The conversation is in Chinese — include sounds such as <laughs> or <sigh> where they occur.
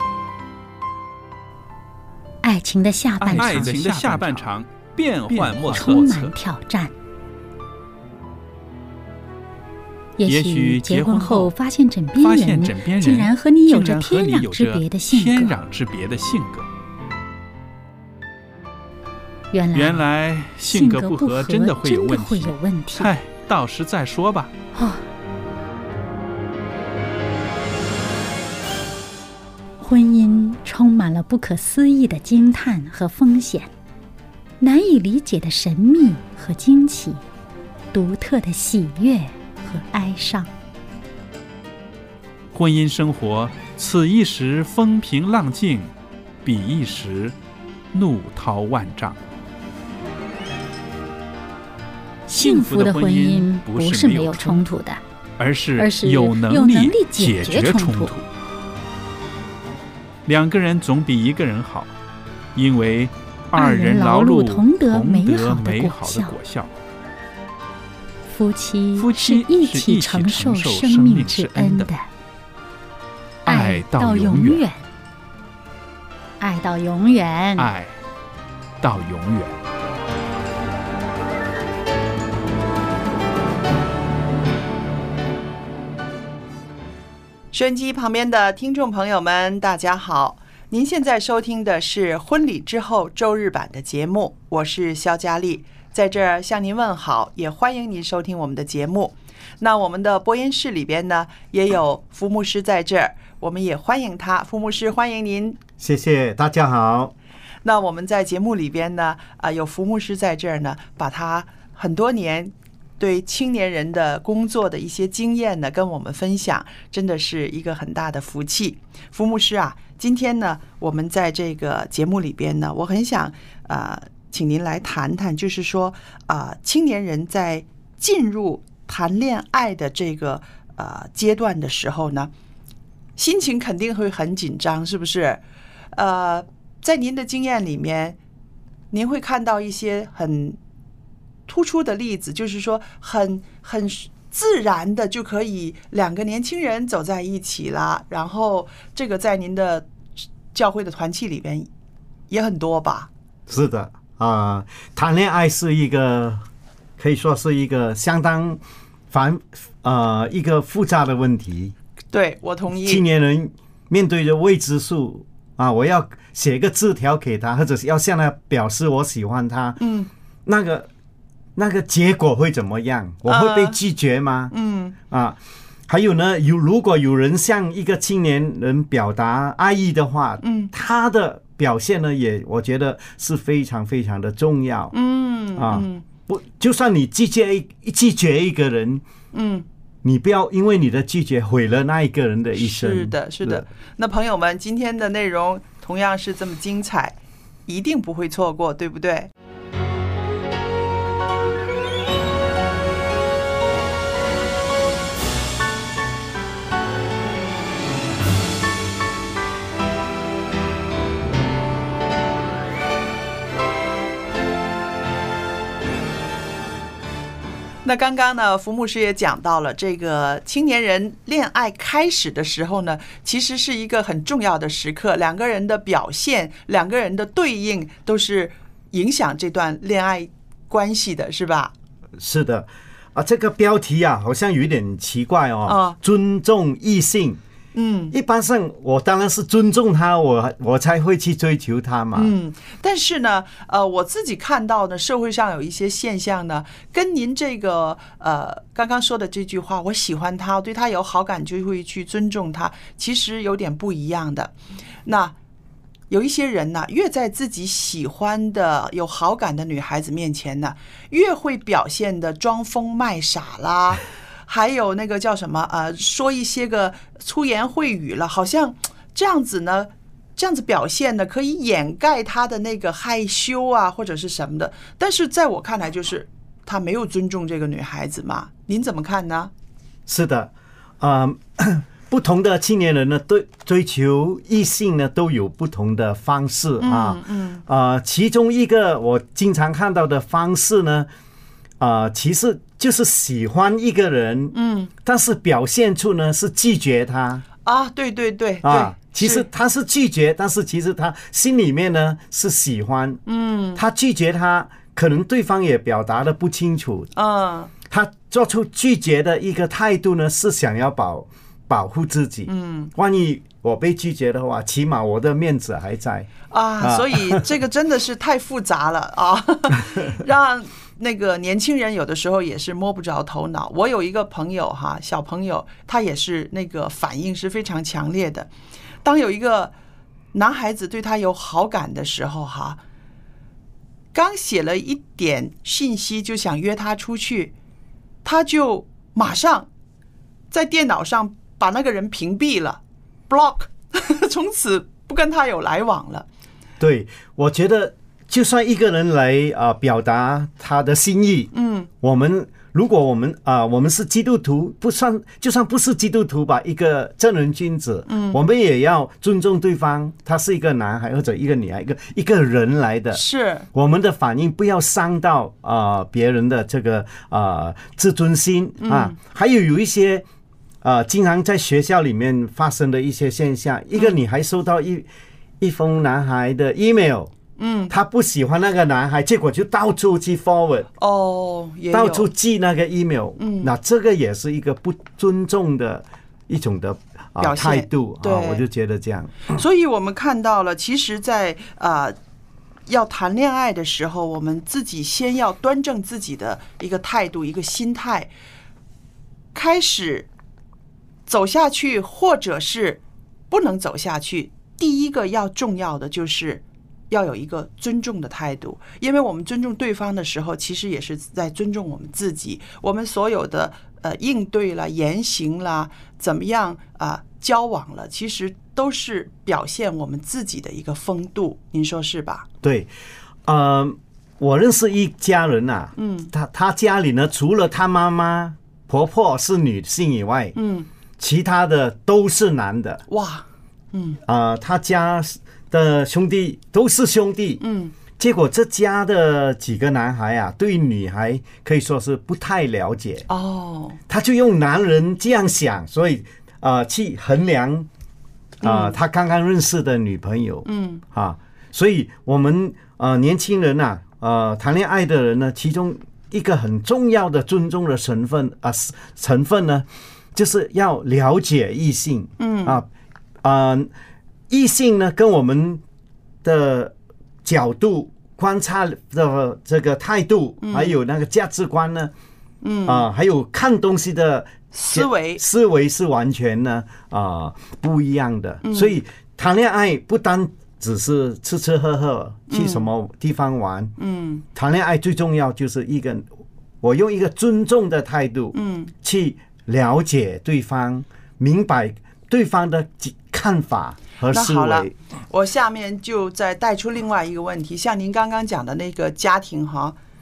爱情的下半爱场情的下半场变幻莫测，充满挑战。也也许许结结婚婚后后发现枕边发现人枕边人竟然和你有着竟天然和你壤有之着别的性天格。壤之别的性格。原来原来性格不不合真的会有问会题。有问题嗨，到时再说吧。哦。婚姻充满了不可思议的惊叹和风险，难以理解的神秘和惊奇，独特的喜悦和哀伤。婚姻生活，此一时风平浪静，彼一时怒涛万丈。幸福的婚姻不不是是没没有有冲冲突，突的，而是而是有有能能力力解决决冲冲突两个人总比一个人好，因为二二人人劳劳碌碌同得同美得好的美果好的效果效。夫妻夫妻是一是一起起承承受受生生命命之之恩恩的的。爱到到永永远，远，爱到永远。爱到永远。收音机旁边的听众朋友们，大家好！您现在收听的是《婚礼之后》周日版的节目，我是肖佳丽，在这儿向您问好，也欢迎您收听我们的节目。那我们的播音室里边呢，也有福牧师在这儿，我们也欢迎他。福牧师，欢迎您。谢谢大家好，那我们在节目里边呢，啊、有福牧师在这儿呢，把他很多年对青年人的工作的一些经验呢，跟我们分享，真的是一个很大的福气。福牧师啊，今天呢，我们在这个节目里边呢，我很想啊、呃请您来谈谈，就是说啊、呃青年人在进入谈恋爱的这个呃阶段的时候呢，心情肯定会很紧张，是不是？呃，在您的经验里面，您会看到一些很突出的例子，就是说很很自然的就可以两个年轻人走在一起了。然后这个在您的教会的团契里边也很多吧？是的啊、谈恋爱是一个可以说是一个相当繁呃一个复杂的问题。对，我同青意。年人面对着未知数啊，我要写个字条给他，或者是要向他表示我喜欢他，嗯那个那个结果会怎么样？我会被啊拒绝吗？嗯，啊，还有呢，有如果有人向一个青年人表达爱意的话，嗯他的表现呢，也我觉得是非常非常的重要。嗯啊嗯不，就算你拒绝一拒绝一个人，嗯，你不要因为你的拒绝毁了那一个人的一生。是的，是的。那朋友们，今天的内容同样是这么精彩，一定不会错过，对不对？那刚刚呢，福牧师也讲到了，这个青年人恋爱开始的时候呢，其实是一个很重要的时刻，两个人的表现、两个人的对应都是影响这段恋爱关系的，是吧？是的，啊，这个标题啊，好像有点奇怪哦。啊尊重异性，嗯一般上我当然是尊重他，我我才会去追求他嘛。嗯。但是呢，呃，我自己看到呢，社会上有一些现象呢，跟您这个呃刚刚说的这句话，我喜欢他，我对他有好感，就会去尊重他，其实有点不一样的。那有一些人呢，越在自己喜欢的、有好感的女孩子面前呢，越会表现的装疯卖傻啦，还有那个叫什么呃，说一些个粗言秽语了，好像这样子呢，这样子表现呢，可以掩盖她的那个害羞啊，或者是什么的。但是在我看来，就是他没有尊重这个女孩子嘛，您怎么看呢？是的，啊、 <coughs> 不同的青年人呢，对追求异性呢，都有不同的方式啊。嗯，啊、其中一个我经常看到的方式呢，啊、其实就是喜欢一个人，嗯但是表现出呢是拒绝他啊，对对对对啊。其实是他是拒绝，但是其实他心里面呢是喜欢。嗯他拒绝他，可能对方也表达的不清楚。嗯他做出拒绝的一个态度呢，是想要保保护自己。嗯万一我被拒绝的话，起码我的面子还在。啊，所以这个真的是太复杂了啊，让那个年轻人有的时候也是摸不着头脑。我有一个朋友哈，小朋友，他也是那个反应是非常强烈的。当有一个男孩子对他有好感的时候哈，刚写了一点信息就想约他出去，他就马上在电脑上把那个人屏蔽了，block，从 <laughs> 此不跟他有来往了。对，我觉得就算一个人来啊、呃表达他的心意，嗯我们如果我们啊、我们是基督徒，不算就算不是基督徒吧，一个正人君子，嗯，我们也要尊重对方，他是一个男孩或者一个女孩，一个一个人来呃的，是，我们的反应不要伤到啊、呃别人的这个啊、呃自尊心嗯啊，还有有一些。呃，经常在学校里面发生的一些现象，一嗯个女孩收到一一封男孩的 email，嗯，她不喜欢那个男孩，结果就到处去 forward，哦，也到有处寄那个 email，嗯，那这个也是一个不尊重的一种的啊、表现态度对啊，我就觉得这样，所以我们看到了，其实在，啊要谈恋爱的时候，我们自己先要端正自己的一个态度、一个心态，开始走下去，或者是不能走下去。第一个要重要的就是要有一个尊重的态度，因为我们尊重对方的时候，其实也是在尊重我们自己。我们所有的呃应对啦、言行啦，怎么样啊、交往了，其实都是表现我们自己的一个风度，您说是吧？对，呃，我认识一家人啊，嗯，他他家里呢，除了他妈妈、婆婆是女性以外，嗯，其他的都是男的，哇，啊、他家的兄弟都是兄弟，嗯，结果这家的几个男孩啊，对女孩可以说是不太了解，哦，他就用男人这样想，所以啊、呃去衡量啊、呃他刚刚认识的女朋友，嗯啊，所以我们呃年轻人呐、呃谈恋爱的人呢，其中一个很重要的尊重的成分啊、是成分呢，就是要了解异性，嗯啊啊、呃异性呢跟我们的角度。观察的这个态度，还有那个价值观呢，嗯啊、还有看东西的思维思维是完全呢啊、不一样的，嗯所以谈恋爱不单只是吃吃喝喝，去什么地方玩，嗯谈恋爱最重要就是一个我用一个尊重的态度，嗯，去了解对方，明白对方的看法和那思好了维。，我下面就再带出另外一个问题，像您刚刚讲的那个家庭哈，